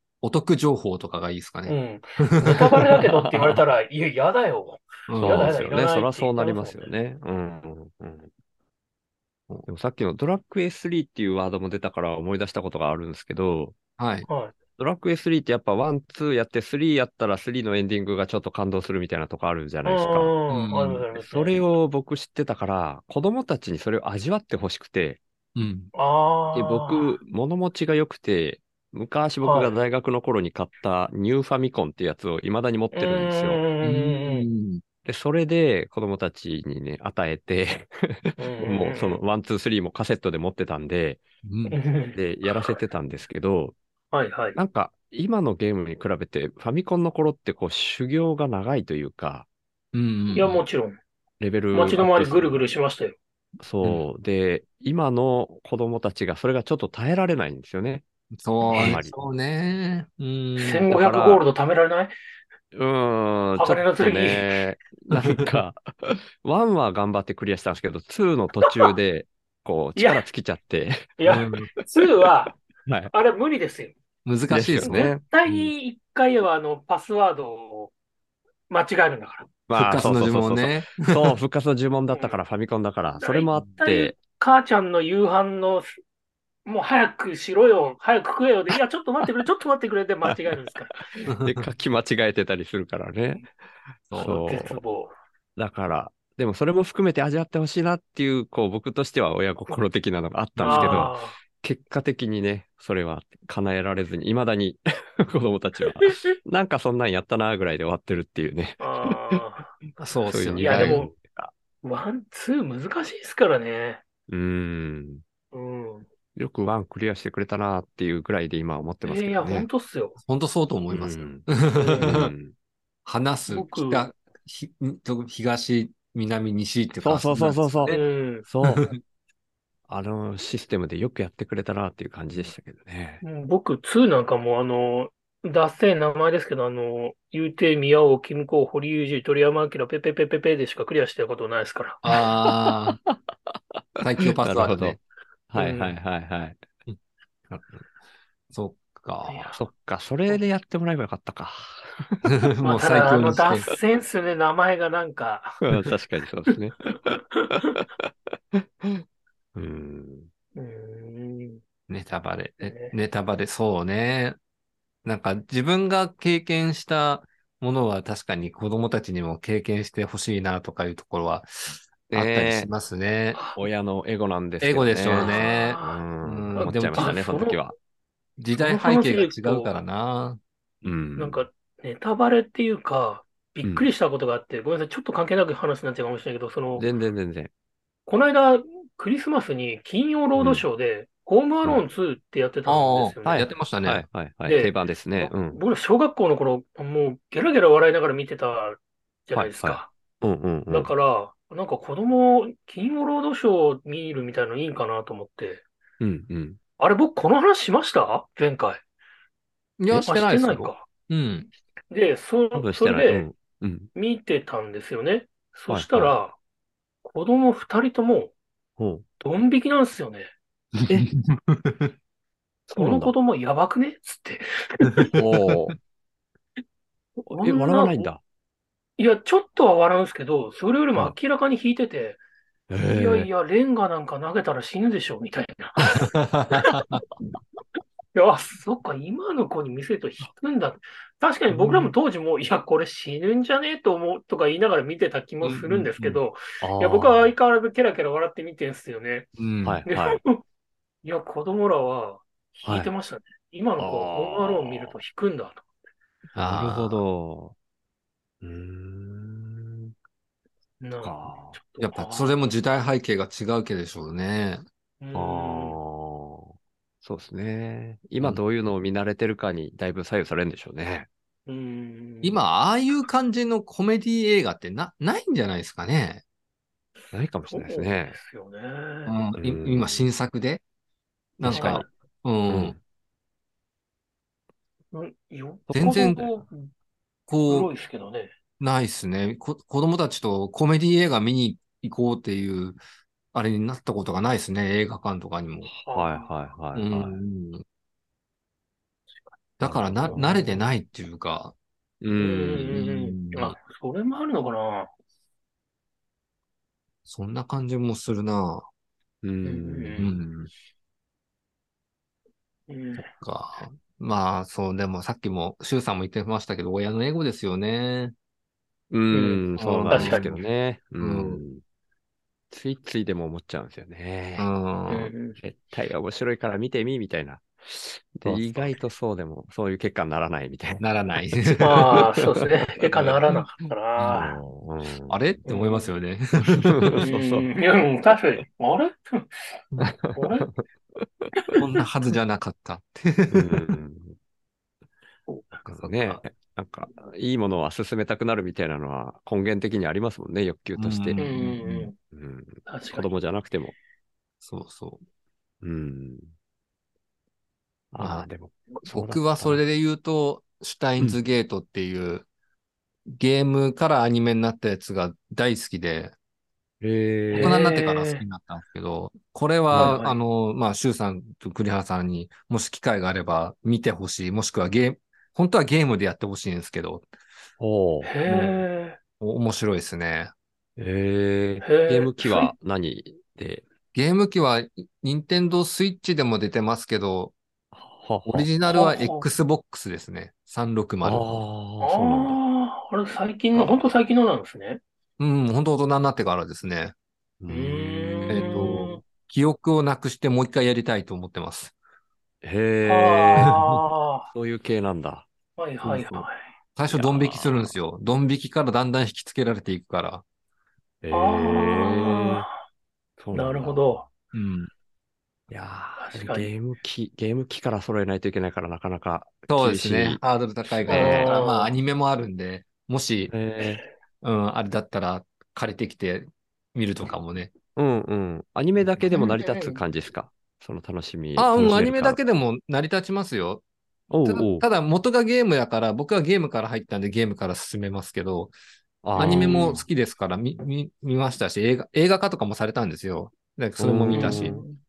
お得情報とかがいいですかうね。ん。ネタバレだけどって言われたら、いや、やだよ。うんそやうだですよいらね。ないそりゃそうなりますよね。うんうんうん。でもさっきのドラクエ3っていうワードも出たから思い出したことがあるんですけど、はい。はドラクエ3ってやっぱ1、2やって3やったら3のエンディングがちょっと感動するみたいなとこあるじゃ い。ないですか。うん。ありますありますそれを僕知ってたから、子供たちにそれを味わってほしくて、うん。あであ。僕、物持ちが良くて、昔僕が大学の頃に買ったニューファミコンってやつを未だに持ってるんですよ。うよ。ん。で、それで子供たちにね、与えて、もうその、ワン、ツー、スリーもカセットで持ってたんで、うんう。ん。で、やらせてたんですけど、はいはい。なんか、今のゲームに比べて、ファミコンの頃ってこう、修行が長いというか、うん。いや、もちろん。レベルが街の周りぐるぐるしましたよ。そう。で、今の子供たちがそれがちょっと耐えられないんですよね。そうあんね。まりそうね。うん。 1500だからゴールド貯められないうーん、ちょ鋼のっとね、なんか、1は頑張ってクリアしたんですけど、2の途中で、こう、いや力尽きちゃって、いや、2は、はい。あれ無理ですよ。うん難しいですですねよ。ね絶対に一回はあのパスワードを間違えるんだから。復活の呪文。ね。そうそうそうそうそう、復活の呪文だったから、ファミコンだから、それもあって、母ちゃんの夕飯の、もう早くしろよ、早く食えよで、いや、ちょっと待ってくれ、ちょっと待ってくれって間違えるんですから。で、書き間違えてたりするからね。そ絶望。だから、でもそれも含めて味わってほしいなっていう、こう、僕としては親心的なのがあったんですけど、あ結果的にね、それは叶えられずに、未だ に子供たちは、ーなんかそんなんやったなぐらいで終わってるっていうね。あう。そうですよそういうね。いやでもうんー。ワン、ツー難しいですからね。うーん。うん。よくワンクリアしてくれたなっていうぐらいで今思ってますいけや、どね。本当っすよ。本当そうと思いますう。んう 話す、僕北、ひ東、南、西って そうそうそうそうそう感じなんですよねうん。そう。 あのシステムでよくやってくれたなっていう感じでしたけどね。うん僕、2なんかもうあの、ダッセー名前ですけど、あの、ゆうてい、宮尾、キムコウ、堀裕二、鳥山明、ペペペペペでしかクリアしてることないですから。あ あ。最強パスワードなるね。はいはいはいはい。そっか。そっか、それでやってもらえばよかったか。もまあ、うた最だ、あ強の、にダして。ッセンスね、名前がなんか、うん確かにそうですね。 うん。うーん、ネタバレ、えねネタバレ、そうね。なんか自分が経験したものは確かに子供たちにも経験してほしいなとかいうところはあったりしますね。親のエゴなんですけエどゴね。でしょうねう。うんん。思っちゃいましたね、その時は。時代背景が違うからな。うん。なんか、ネタバレっていうか、びっくりしたことがあって、ごめんなさい、ちょっと関係なく話になっちゃうかもしれないけど、その、全然全然。この間、クリスマスに金曜ロードショーで、ホームアローン2ってやってたんですよああ、ねやっ。てましたはねい。はいはい。で定番ですね。うん。僕ら小学校の頃、もうゲラゲラ笑いながら見てたじゃないですはいか。うんうんうん。だから、なんか子供、金曜ロードショー見るみたいのいいんかなと思って。うんうん。あれ、僕この話しました前回。いや、あしてないですしてよ。か。うん。で、そ多分しそてれない。うでん。うん。見てたんですよね。そはいしたら、子供二人ともほう。ドン引きなんですよね。えこの子供やばくねつって。おーえ、女笑わないんだ。いや、ちょっとは笑うんですけど、それよりも明らかに引いてて、いいやいや、レンガなんか投げたら死ぬでしょ、みたいな。いや、あ そっか、今の子に見せると引くんだ。確かに僕らも当時も、いや、これ死ぬんじゃねえと思うとか言いながら見てた気もするんですけど、いや、僕は相変わらずケラケラ笑って見てんすよね。 うん。 はいではい。いや、子供らは引いてましたね。今の子はホームアローン見ると引くんだと。あなーるほ。ど。うーん。なんかか。やっぱそれも時代背景が違うけでしょうね。うんああ。そうですね。今どういうのを見慣れてるかにだいぶ左右されるんでしょうね。うん今、ああいう感じのコメディ映画ってな、ないんじゃないですかね。ないかもしれないですね。そうですうよね。んいうん今、新作で。なん確か、かうん、うんよっ全然ぽどこ黒いですけどね。う、ないっすねこ。子供たちとコメディ映画見に行こうっていう、あれになったことがないですね。映画館とかにも。はいはいはい、はいうんだからな、なるほど慣れてないっていうか。う。うんんうんあ、それもあるのかな。そんな感じもするな。う。うんん。うんか。まあ、そう、でもさっきも、周さんも言ってましたけど、親のエゴですよね。うん、うんそうなんですけどね。うん。うついついでも思っちゃうんですよねう。。うんん絶対面白いから見てみ、みたいな。そうそうで、意外とそうでも、そういう結果にならないみたいな。ならない。まあ、そうですね。結果ならなかったあな。のうん あれって思いますよね。そうそうそうう。んいや、でも確かに、あれあれ こんなはずじゃなかった。うんそうかねなんか、いいものは進めたくなるみたいなのは根源的にありますもんね、欲求として。ううんんううん、ん確か子に。供じゃなくても。そうそう。うん。ああ、でも、僕はそれで、で言うと、シュタインズゲートっていう、ゲームからアニメになったやつが大好きで、大えへ人ーになってから好きになったんですけど、これはいは、はいあの、まあ、シュウさんと栗原さんにもし機会があれば見てほしい、もしくはゲーム、本当はゲームでやってほしいんですけど、おーへお面白いですね。えーへー、ゲーム機は何で、ゲーム機は、任天堂スイッチでも出てますけど、はオリジナルはほうほう Xbox ですね。ああ360。ああー、そうなんだ。ー、あれ最近の、本当最近のなんですね。うん、本当大人になってからですね。ううーーん。えっと記憶をなくしてもう一回やりたいと思ってます。へえ、あそういう系なんだ。あ、はいはいはい。最初ドン引きするんですよ。ドン引きからだんだん引きつけられていくから。へえ、あそうなあ、んだなるほ。ど。うん。いやー確でもかゲにーム機、ゲーム機から揃えないといけないから、なかなかそう厳ですしい。ね。ハードル高いから。えだえからまあアニメもあるんで、もし、え うん、あれだったら借りてきて見るとかもね。ーうんうん。アニメだけでも成り立つ感じですかその楽しみ。あ、う楽ん、しアめニるメ感だ。けでも成り立ちますよ。おうただおうただ元がゲームやから、僕はゲームから入ったんでゲームから進めますけど、あーアニメも好きですから見見見ましたし映画、映画化とかもされたんですよ。でそれも見たしう、ん